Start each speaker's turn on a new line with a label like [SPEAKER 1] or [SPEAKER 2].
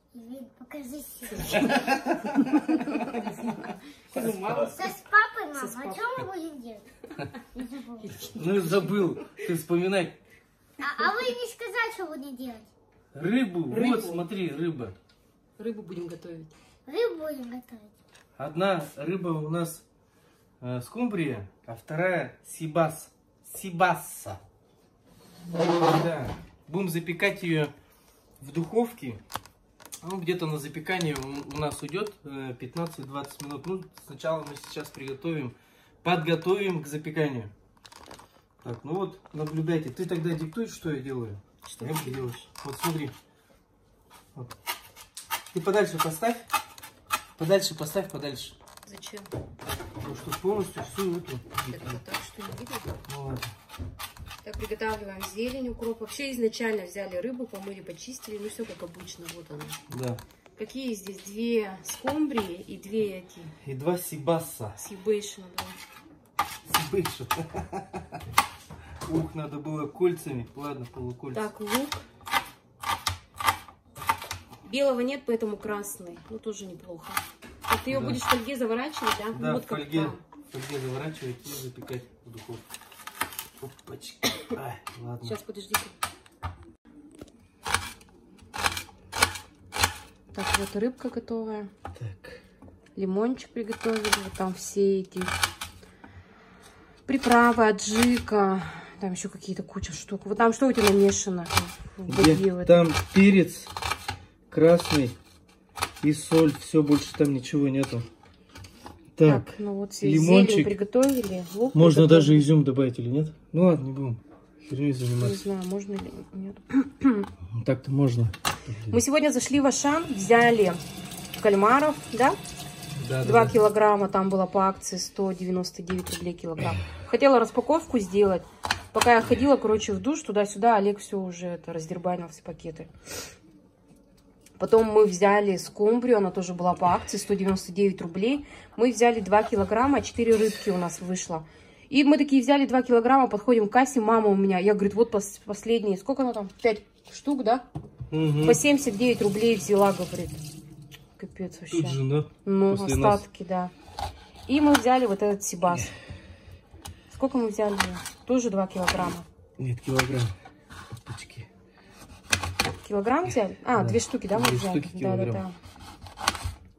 [SPEAKER 1] Ивин, покажи себя. Со с папой, мама, а
[SPEAKER 2] папой.
[SPEAKER 1] что мы будем делать?
[SPEAKER 3] Ну забыл. Ты вспоминай.
[SPEAKER 1] А, а вы не сказали, что будем делать?
[SPEAKER 3] Рыбу.
[SPEAKER 2] Рыбу.
[SPEAKER 3] Вот, смотри, рыба.
[SPEAKER 2] Рыбу будем готовить.
[SPEAKER 1] Рыбу будем готовить.
[SPEAKER 3] Одна рыба у нас э, скумбрия, а вторая сибас. Сибасса. Да. Будем запекать ее в духовке. Ну, где-то на запекание у нас уйдет э, 15-20 минут. Ну, сначала мы сейчас приготовим, подготовим к запеканию. Так, ну вот, наблюдайте. Ты тогда диктуй, что я делаю. Что я делать? Вот смотри. Вот. Ты подальше поставь. Подальше поставь, подальше.
[SPEAKER 2] Зачем?
[SPEAKER 3] Ну, чтобы полностью всю эту.
[SPEAKER 2] Это так, что не видно.
[SPEAKER 3] Ну, ладно.
[SPEAKER 2] Так, приготавливаем зелень, укроп. Вообще изначально взяли рыбу, помыли, почистили. Ну, все как обычно. Вот она.
[SPEAKER 3] Да.
[SPEAKER 2] Какие здесь? Две скумбрии и две эти
[SPEAKER 3] И два сибаса.
[SPEAKER 2] сибейшина. Да.
[SPEAKER 3] Сибыша. Ух, надо было кольцами. Ладно, полукольца.
[SPEAKER 2] Так, лук. Белого нет, поэтому красный. Ну, тоже неплохо. Так, ты ее
[SPEAKER 3] Да.
[SPEAKER 2] будешь в фольге заворачивать, да?
[SPEAKER 3] Да, в
[SPEAKER 2] вот как
[SPEAKER 3] фольге, в фольге заворачивать и запекать в духовку. Опачки. Ай, ладно.
[SPEAKER 2] Сейчас, подожди. Так, вот рыбка готовая.
[SPEAKER 3] Так.
[SPEAKER 2] Лимончик приготовили. Вот там все эти приправы, аджика. Там еще какие-то куча штук. Вот там что у тебя намешано?
[SPEAKER 3] Где? Там перец красный и соль. Все, больше там ничего нету. Так,
[SPEAKER 2] Так, ну вот
[SPEAKER 3] лимончик.
[SPEAKER 2] приготовили. Лук
[SPEAKER 3] можно
[SPEAKER 2] приготовили.
[SPEAKER 3] даже изюм добавить или нет? Ну ладно, не будем. Херней
[SPEAKER 2] Не
[SPEAKER 3] заниматься.
[SPEAKER 2] знаю, можно или нет.
[SPEAKER 3] Так-то можно.
[SPEAKER 2] Мы сегодня зашли в Ашан, взяли кальмаров, да?
[SPEAKER 3] Да, да,
[SPEAKER 2] 2
[SPEAKER 3] да.
[SPEAKER 2] килограмма, там было по акции 199 рублей килограмм. Хотела распаковку сделать. Пока я ходила, короче, в душ туда-сюда, Олег все уже это раздербанил все пакеты. Потом мы взяли скумбрию, она тоже была по акции, 199 рублей. Мы взяли 2 килограмма, 4 рыбки у нас вышло. И мы такие взяли 2 килограмма, подходим к кассе, мама у меня, я, говорит, вот пос- последние, сколько она там, 5 штук, да?
[SPEAKER 3] Мгм.
[SPEAKER 2] По 79 рублей взяла, говорит. Капец вообще.
[SPEAKER 3] Тут же, да?
[SPEAKER 2] Ну,
[SPEAKER 3] после нас.
[SPEAKER 2] остатки, да. И мы взяли вот этот сибас. Сколько мы взяли? Тоже 2 килограмма.
[SPEAKER 3] Нет, килограмм. Опачки.
[SPEAKER 2] Килограмм взяли? А,
[SPEAKER 3] Да.
[SPEAKER 2] две штуки, да, мы
[SPEAKER 3] Две
[SPEAKER 2] взяли?
[SPEAKER 3] штуки
[SPEAKER 2] да, да, да.